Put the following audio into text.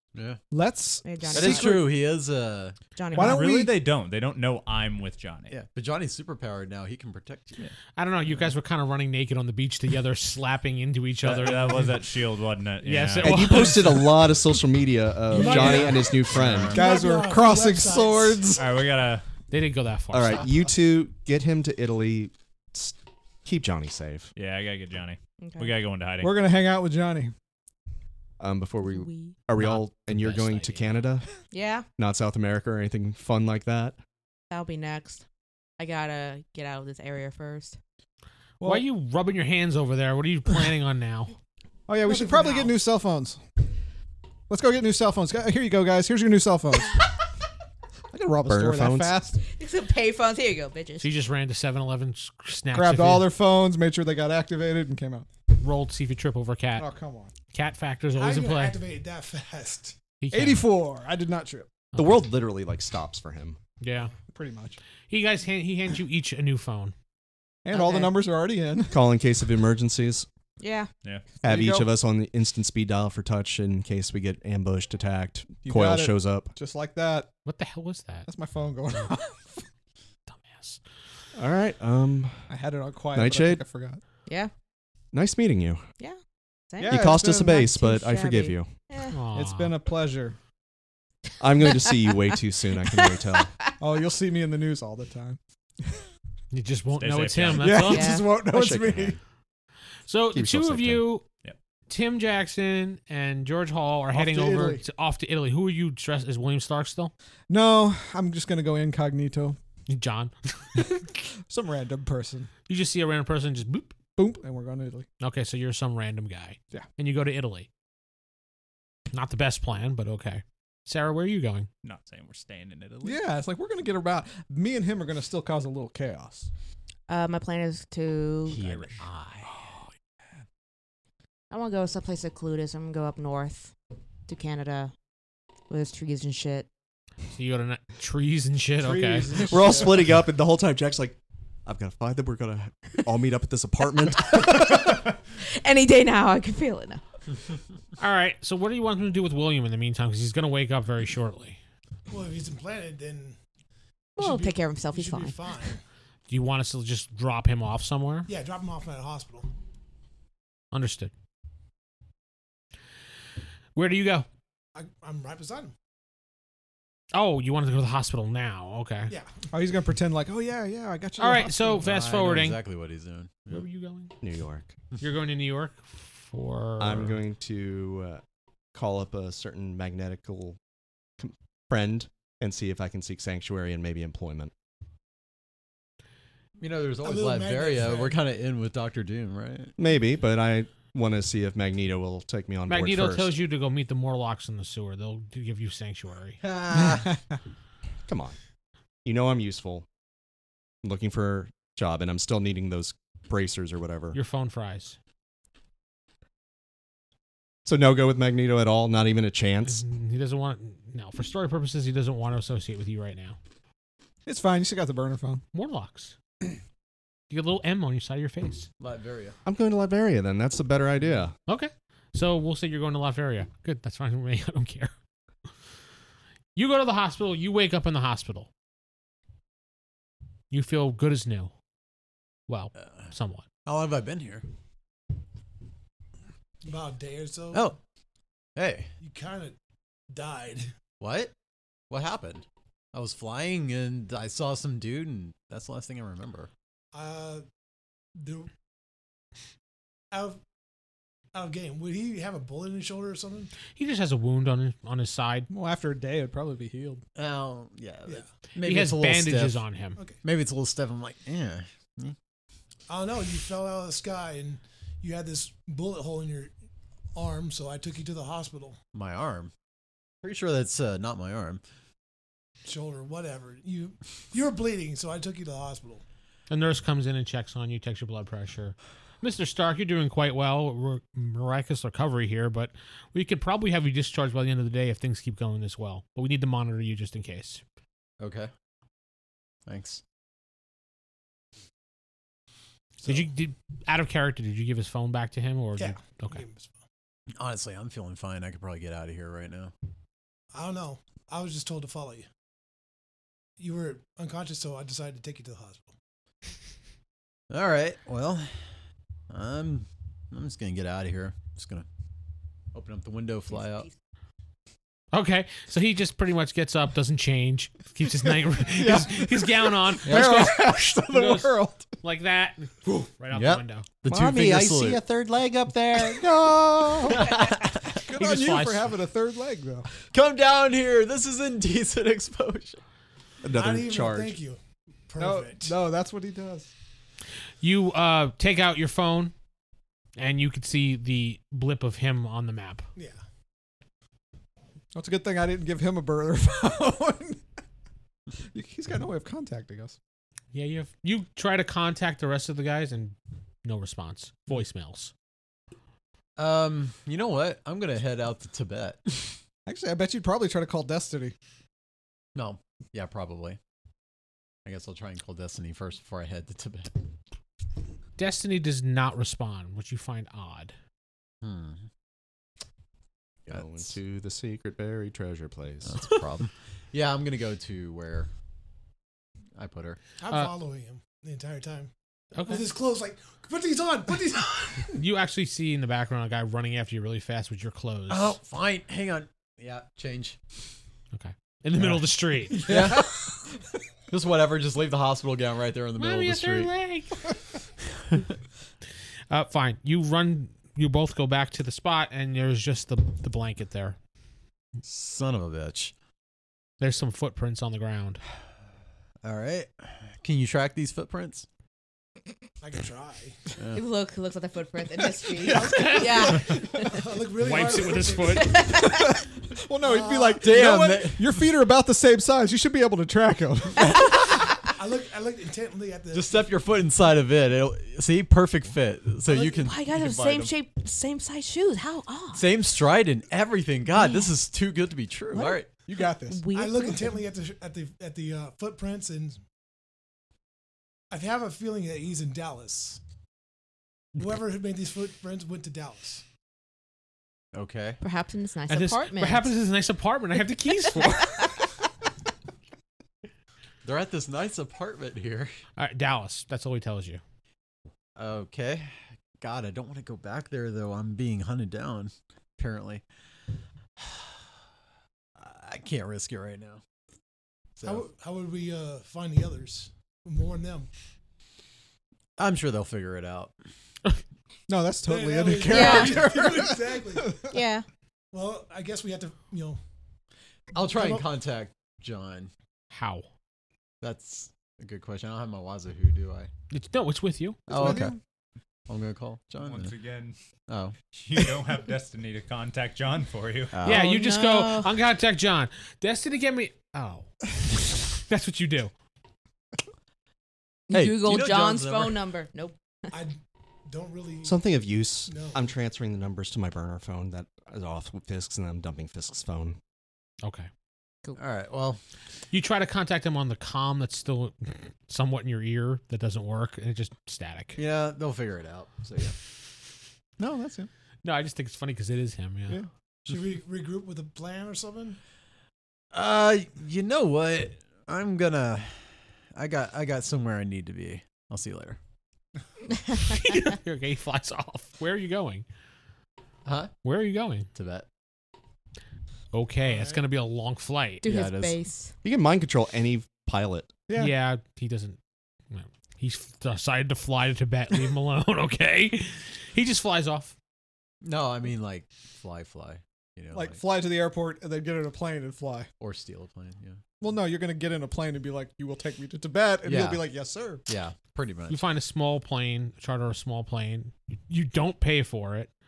Yeah, Let's. Yeah, Johnny that Secret- is true. He is. Uh, Johnny Why Cotton. don't really, we- they don't. They don't know I'm with Johnny. yeah, but Johnny's superpowered now. He can protect you. I don't know. You guys were kind of running naked on the beach together, slapping into each That, other. that was that shield, wasn't it? Yes, Yeah. it And you posted a lot of social media of Yeah. Johnny and his new friend. Guys Not were on the crossing websites. swords. All right, we gotta. They didn't go that far. All right, you two get him to Italy. S- Keep Johnny safe Yeah, I gotta get Johnny. Okay. We gotta go into hiding. We're gonna hang out with Johnny. um, before we We- are we Not all and you're best going to idea. Canada, Yeah, not South America or anything fun like that. that'll be next. I gotta get out of this area first. Why are you rubbing your hands over there? What are you planning on now? Oh yeah, we Look should at probably now. get new cell phones. Let's go get new cell phones. Gu- Here you go, guys. Here's your new cell phones. I can rob a Burner store phones. that fast. Except payphones. Here you go, bitches. So you just ran to 7-Eleven, s- snatched, Grabbed if all you their phones, made sure they got activated, and came out. rolled, see if you trip over a cat. Oh come on. Cat factor's How always you in gonna play. activate it that fast? He can. 84. I did not trip. The world literally like stops for him. Yeah. Pretty much. He guys hand, he hands you each a new phone. And all the Okay. numbers are already in. Call in case of emergencies. yeah, Have you each go. of us on the instant speed dial for touch in case we get ambushed, attacked. You Coil got it. shows up. Just like that. What the hell was that? That's my phone going off. Dumbass. All right. Um, I had it on quiet. Nightshade? But I, think I forgot. yeah, nice meeting you. yeah. Same. Yeah. you cost us a it's been not base, too but I shabby. forgive you. Eh. Aw. It's been a pleasure. I'm going to see you way too soon. I can really tell. Oh, you'll see me in the news all the time. you just won't Stay know safe, it's him. guys. That's yeah, all. you just won't know I it's shake your me. hand. So Keep the yourself two safe, of Tim. you, Yep. Tim Jackson and George Hall, are Off heading to over Italy. To, off to Italy. Who are you dressed as? William Stark still? No, I'm just gonna go incognito. John. Some random person. You just see a random person, just boop. Boom, and we're going to Italy. Okay, so you're some random guy. Yeah. And you go to Italy. Not the best plan, but okay. Sarah, where are you going? Not saying we're staying in Italy. Yeah, it's like we're gonna get about. Me and him are gonna still cause a little chaos. Uh, my plan is to. Here I. I want to go someplace secluded. So I'm gonna go up north to Canada, where there's trees and shit. So you go to na- trees and shit. Okay. Trees and We're all shit. splitting up, and the whole time Jack's like, I've got to find them. We're going to all meet up at this apartment. Any day now, I can feel it now. All right. So what do you want him to do with William in the meantime? Because he's gonna wake up very shortly. Well, if he's implanted, then he Well, should be- take care of himself. he He's should be fine. fine. Do you want us to just drop him off somewhere? Yeah, drop him off at a hospital. Understood. Where do you go? I, I'm right beside him. Oh, you wanted to go to the hospital now. Okay. Yeah, Oh, he's gonna pretend like, oh yeah, yeah, I got you. All right. So No, I fast know forwarding. exactly what he's doing. Yeah. Where were you going? New York. You're going to New York for. I'm going to uh, call up a certain magnetical com- friend and see if I can seek sanctuary and maybe employment. You know, there's always little magnet Latveria. friend. We're kind of in with Doctor Doom, right? Maybe, but I want to see if Magneto will take me on Magneto board first. tells you to go meet the Morlocks in the sewer. They'll give you sanctuary. Ah. Come on. You know I'm useful. I'm looking for a job, and I'm still needing those bracers or whatever. Your phone fries. so no go with Magneto at all? Not even a chance? He doesn't want. No, for story purposes, he doesn't want to associate with you right now. it's fine. You still got the burner phone. Morlocks. you get a little M on your side of your face. Latveria. I'm going to Latveria then. That's a better idea. Okay. So we'll say you're going to Latveria. Good. That's fine with me. I don't care. You go to the hospital. You wake up in the hospital. You feel good as new. Well, Uh, somewhat. how long have I been here? about a day or so. Oh, hey, you kind of died. what? What happened? I was flying and I saw some dude, and that's the last thing I remember. Uh, do out of, out of game. Would he have a bullet in his shoulder or something? He just has a wound on his, on his side. Well, after a day, it'd probably be healed. Oh, yeah. Yeah. that- Maybe he has it's a little bandages stiff. on him. Okay. Maybe it's a little stiff. I'm like, eh, yeah. I don't know. You fell out of the sky and you had this bullet hole in your arm, so I took you to the hospital. My arm. Pretty sure that's uh, not my arm. Shoulder, whatever. You you were bleeding, so I took you to the hospital. A nurse comes in and checks on you, checks your blood pressure. Mr. Stark, you're doing quite well. Mir- Miraculous recovery here, but we could probably have you discharged by the end of the day if things keep going this well. But we need to monitor you just in case. Okay. Thanks. Did you did out of character? Did you give his phone back to him or? Yeah. Did, okay. It was- Honestly, I'm feeling fine. I could probably get out of here right now. I don't know. I was just told to follow you. You were unconscious, so I decided to take you to the hospital. All right. Well, I'm I'm just gonna get out of here. just gonna open up the window, fly out. Okay, so he just pretty much gets up, doesn't change, keeps his night his, his gown on, Paralyzed of He the goes- world. like that, right out Yep. the window. The Mommy, two-finger I salute. see a third leg up there. No. Good He on just you flies- for having a third leg, though. Come down here. This is indecent exposure. I Another didn't even charge. thank you. No, Perfect. no, that's what he does. You uh, take out your phone, and you can see the blip of him on the map. Yeah. That's a good thing I didn't give him a burner phone. He's got no way of contacting us. Yeah, you have, you try to contact the rest of the guys, and no response. Voicemails. Um, you know what? I'm gonna head out to Tibet. Actually, I bet you'd probably try to call Destiny. No. Yeah, probably. I guess I'll try and call Destiny first before I head to Tibet. Destiny does not respond, which you find odd. Hmm. Going to the secret buried treasure place. That's a problem. yeah, I'm gonna go to where I put her. I'm Uh, following him the entire time. Okay. With his clothes, like, put these on, put these on. You actually see in the background a guy running after you really fast with your clothes. Oh, fine. Hang on. Yeah, change. Okay. In the middle of the street. Yeah. just whatever. Just leave the hospital gown right there in the middle Mommy, of a the third street. leg. uh, fine. You run. You both go back to the spot, and there's just the the blanket there. Son of a bitch. There's some footprints on the ground. All right. Can you track these footprints? I can try. Look, looks at the footprint in history. yeah. I look really Wipes it hard with his at foot. Oh, Well, Uh, no, he'd be like, Damn, damn, you know what? that- your feet are about the same size. You should be able to track them. I look, I looked intently at the. Just step your foot inside of it. It'll see perfect fit. So you can. Why you guys you have the can find same them. shape, same size shoes? How odd. Same stride and everything. God, this is too good to be true. All right. You got this. Weird. I look intently at the at the at the uh, footprints, and I have a feeling that he's in Dallas. Whoever had made these footprints went to Dallas. Okay. Perhaps in this nice And this, what apartment. happens is a nice apartment. I have the keys for. All They're at this nice apartment here. right, Dallas. That's all he tells you. Okay. God, I don't want to go back there though. I'm being hunted down, apparently. I can't risk it right now. So How, how would we uh, find the others? Warn them. I'm sure they'll figure it out. No, that's totally Yeah, under that Yeah. was- character. exactly. Yeah. Well, I guess we have to, you know, I'll try Come and up- contact John. How? That's a good question. I don't have my Wazahoo, do I? It's, no, it's with you. Oh, with okay. I'm gonna call John. Once then. again, Oh, you don't have Destiny to contact John for you. Uh, yeah, Oh, you just no. go. I'm gonna contact John. Destiny, get me. Oh, that's what you do. You Hey, Google do you know John's, John's phone number. Nope. I don't really. Something of use. No. I'm transferring the numbers to my burner phone that is off with Fisk's, and I'm dumping Fisk's phone. Okay. All right. Well, You try to contact him on the comm that's still somewhat in your ear that doesn't work, and it's just static. yeah, they'll figure it out. So yeah. no, that's him. No, I just think it's funny because it is him. Yeah. Yeah. should we regroup with a plan or something? Uh, you know what? I'm gonna. I got. I got somewhere I need to be. I'll see you later. okay, he flies off. Where are you going? Huh? Where are you going? Tibet. Okay, it's Alright. gonna be a long flight. Do Yeah, his it is. base. You can mind control any pilot. Yeah, Yeah. he doesn't. No. He's decided to fly to Tibet. Leave him alone. Okay, he just flies off. No, I mean like fly, fly. You know, like, Like, fly to the airport and then get in a plane and fly. or steal a plane. Yeah. Well, no, you're going to get in a plane and be like, you will take me to Tibet. And Yeah. he'll be like, yes, sir. Yeah. Pretty You much. find a small plane, charter a small plane. You, you don't pay for it,